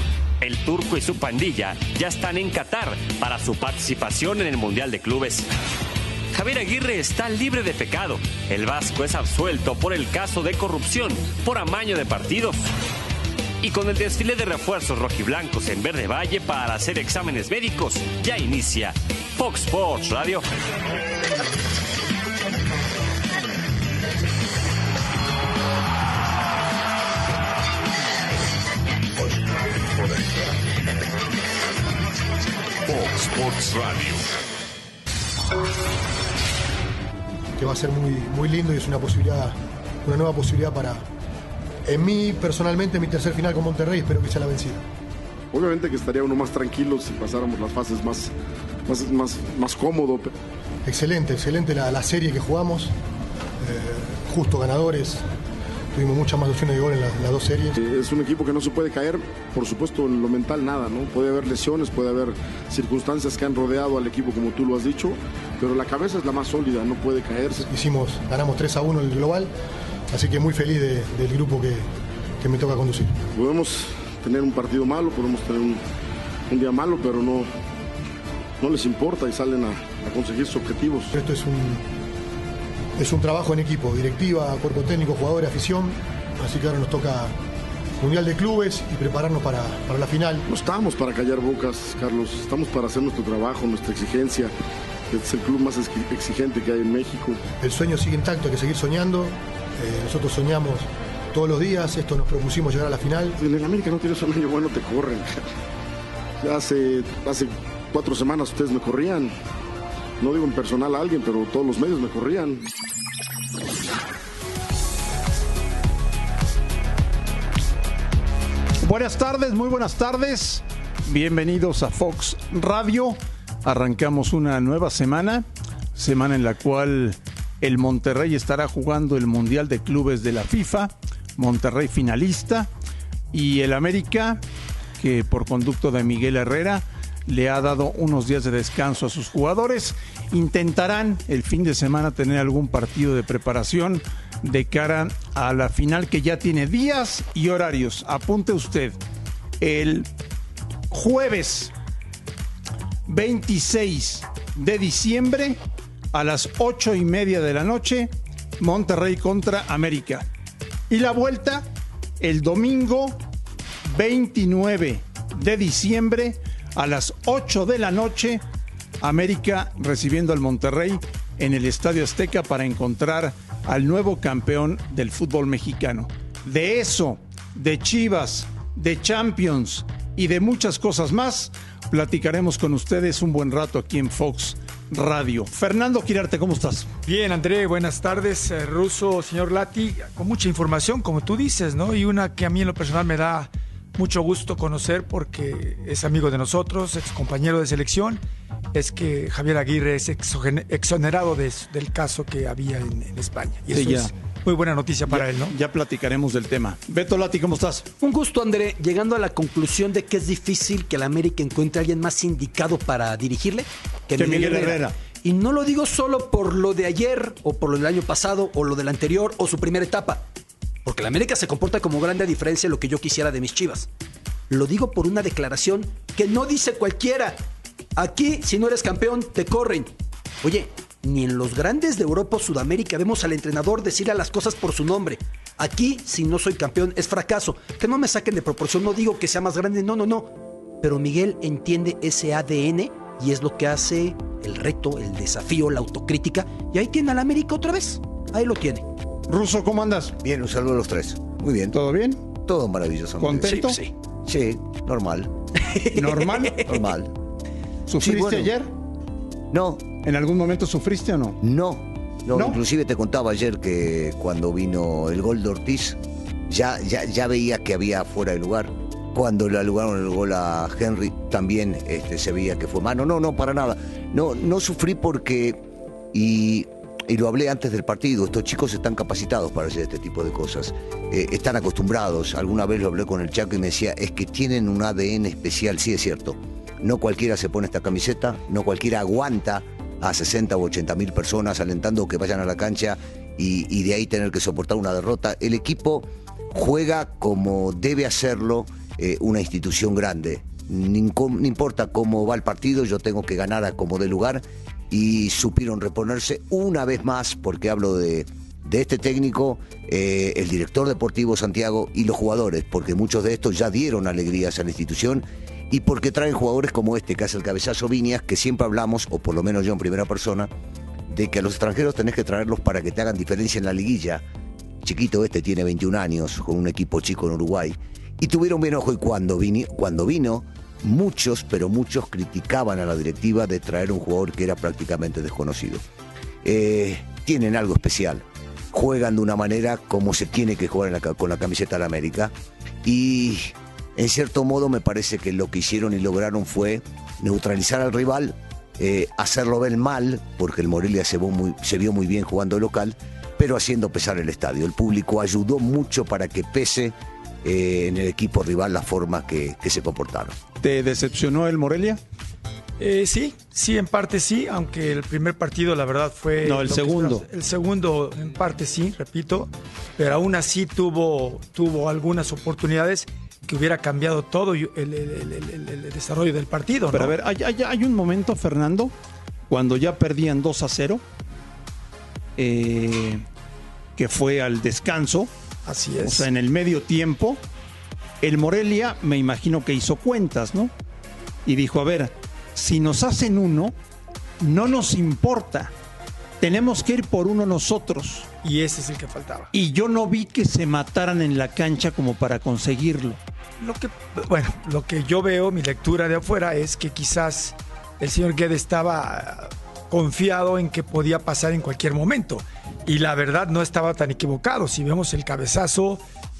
El turco y su pandilla ya están en Qatar para su participación en el Mundial de Clubes. Javier Aguirre está libre de pecado. El Vasco es absuelto por el caso de corrupción por amaño de partido. Y con el desfile de refuerzos rojiblancos en Verde Valle para hacer exámenes médicos, ya inicia Fox Sports Radio. Sports Radio. que va a ser muy, muy lindo y es una posibilidad, una nueva posibilidad para, en mí personalmente, mi tercer final con Monterrey, espero que sea la vencida. Obviamente que estaría uno más tranquilo si pasáramos las fases más, más, más, más cómodo. Excelente, excelente la, la serie que jugamos, eh, justo ganadores, tuvimos muchas más opciones de gol en, la- en las dos series. Eh, Es un equipo que no se puede caer, por supuesto en lo mental nada, ¿no? Puede haber lesiones, puede haber circunstancias que han rodeado al equipo como tú lo has dicho, pero la cabeza es la más sólida, no puede caerse. Hicimos, ganamos 3 a 1 el global, así que muy feliz de- del grupo que, que me toca conducir. Podemos tener un partido malo, podemos tener un, un día malo, pero no, no les importa y salen a, a conseguir sus objetivos. Esto es un, es un trabajo en equipo, directiva, cuerpo técnico, jugadores, afición, así que ahora nos toca Mundial de Clubes y prepararnos para, para la final. No estamos para callar bocas, Carlos, estamos para hacer nuestro trabajo, nuestra exigencia. Es el club más exi- exigente que hay en México. El sueño sigue intacto, hay que seguir soñando. Eh, nosotros soñamos todos los días, esto nos propusimos llegar a la final. En el América no tienes un año bueno, te corren. Ya hace, hace cuatro semanas ustedes me corrían. No digo en personal a alguien, pero todos los medios me corrían. Buenas tardes, muy buenas tardes. Bienvenidos a Fox Radio. Arrancamos una nueva semana, semana en la cual el Monterrey estará jugando el Mundial de Clubes de la FIFA, Monterrey finalista, y el América, que por conducto de Miguel Herrera le ha dado unos días de descanso a sus jugadores, intentarán el fin de semana tener algún partido de preparación de cara a la final que ya tiene días y horarios. Apunte usted, el jueves 26 de diciembre a las 8 y media de la noche, Monterrey contra América. Y la vuelta el domingo 29 de diciembre a las 8 de la noche, América recibiendo al Monterrey en el Estadio Azteca para encontrar al nuevo campeón del fútbol mexicano. De eso, de Chivas, de Champions y de muchas cosas más, platicaremos con ustedes un buen rato aquí en Fox Radio. Fernando Quirarte, ¿cómo estás? Bien, André, buenas tardes. Eh, Ruso, señor Lati, con mucha información, como tú dices, ¿no? Y una que a mí en lo personal me da mucho gusto conocer porque es amigo de nosotros, ex compañero de selección, es que Javier Aguirre es exogen- exonerado de- del caso que había en, en España. Y Sí, eso ya. es muy buena noticia para ya, él, ¿no? Ya platicaremos del tema. Beto Lati, ¿cómo estás? Un gusto, André, llegando a la conclusión de que es difícil que el América encuentre a alguien más indicado para dirigirle que, Que Miguel Herrera. Y no lo digo solo por lo de ayer, o por lo del año pasado, o lo del anterior, o su primera etapa. Porque el América se comporta como grande a diferencia de lo que yo quisiera de mis chivas. Lo digo por una declaración que no dice cualquiera. Aquí, si no eres campeón, te corren. Oye, ni en los grandes de Europa o Sudamérica vemos al entrenador decir a las cosas por su nombre. Aquí, si no soy campeón, es fracaso. Que no me saquen de proporción, no digo que sea más grande, no, no, no. Pero Miguel entiende ese ADN y es lo que hace el reto, el desafío, la autocrítica. Y ahí tiene al América otra vez. Ahí lo tiene. Ruso, ¿cómo andas? Bien, un saludo a los tres. Muy bien. ¿Todo bien? Todo maravilloso. ¿Contento? Sí, sí. Sí, normal. ¿Normal? Normal. ¿Sufriste Sí, bueno. ayer? No, ¿En algún momento sufriste o no? no, no. ¿No? Inclusive te contaba ayer que cuando vino el gol de Ortiz, ya, ya, ya veía que había fuera de lugar. Cuando le alugaron el gol a Henry, también este, se veía que fue mano. No, no, para nada. No, no sufrí porque, y, y lo hablé antes del partido, estos chicos están capacitados para hacer este tipo de cosas. Eh, están acostumbrados. Alguna vez lo hablé con el Chaco y me decía, es que tienen un ADN especial, sí es cierto. No cualquiera se pone esta camiseta, no cualquiera aguanta a 60 o 80 mil personas alentando que vayan a la cancha y, de ahí tener que soportar una derrota. El equipo juega como debe hacerlo eh, una institución grande. No importa cómo va el partido, yo tengo que ganar a como de lugar y supieron reponerse una vez más, porque hablo de, de este técnico, eh, el director deportivo Santiago y los jugadores, porque muchos de estos ya dieron alegrías a la institución y porque traen jugadores como este, que hace el cabezazo Viñas, que siempre hablamos, o por lo menos yo en primera persona, de que a los extranjeros tenés que traerlos para que te hagan diferencia en la liguilla. Chiquito este tiene 21 años, con un equipo chico en Uruguay. Y tuvieron bien ojo y cuando vino, cuando vino, muchos, pero muchos criticaban a la directiva de traer un jugador que era prácticamente desconocido. Eh, tienen algo especial. Juegan de una manera como se tiene que jugar la con la camiseta de la América. Y en cierto modo me parece que lo que hicieron y lograron fue neutralizar al rival, eh, hacerlo ver mal, porque el Morelia se vio muy bien jugando local, pero haciendo pesar el estadio. El público ayudó mucho para que pese eh, en el equipo rival la forma que, que se comportaron. ¿Te decepcionó el Morelia? Eh, sí, sí, en parte sí, aunque el primer partido la verdad fue... No, el segundo. El segundo en parte sí, repito, pero aún así tuvo, tuvo algunas oportunidades que hubiera cambiado todo el, el- el- el- el- el desarrollo del partido. Pero a ver, hay, hay- hay un momento, Fernando, cuando ya perdían 2 a 0, eh, que fue al descanso, Así o es. sea, en el medio tiempo, el Morelia me imagino que hizo cuentas, ¿no? Y dijo, a ver, si nos hacen uno, no nos importa, tenemos que ir por uno nosotros. Y ese es el que faltaba. Y yo no vi que se mataran en la cancha como para conseguirlo. Lo que, bueno, lo que yo veo, mi lectura de afuera, es que quizás el señor Guedes estaba confiado en que podía pasar en cualquier momento. Y la verdad no estaba tan equivocado. Si vemos el cabezazo,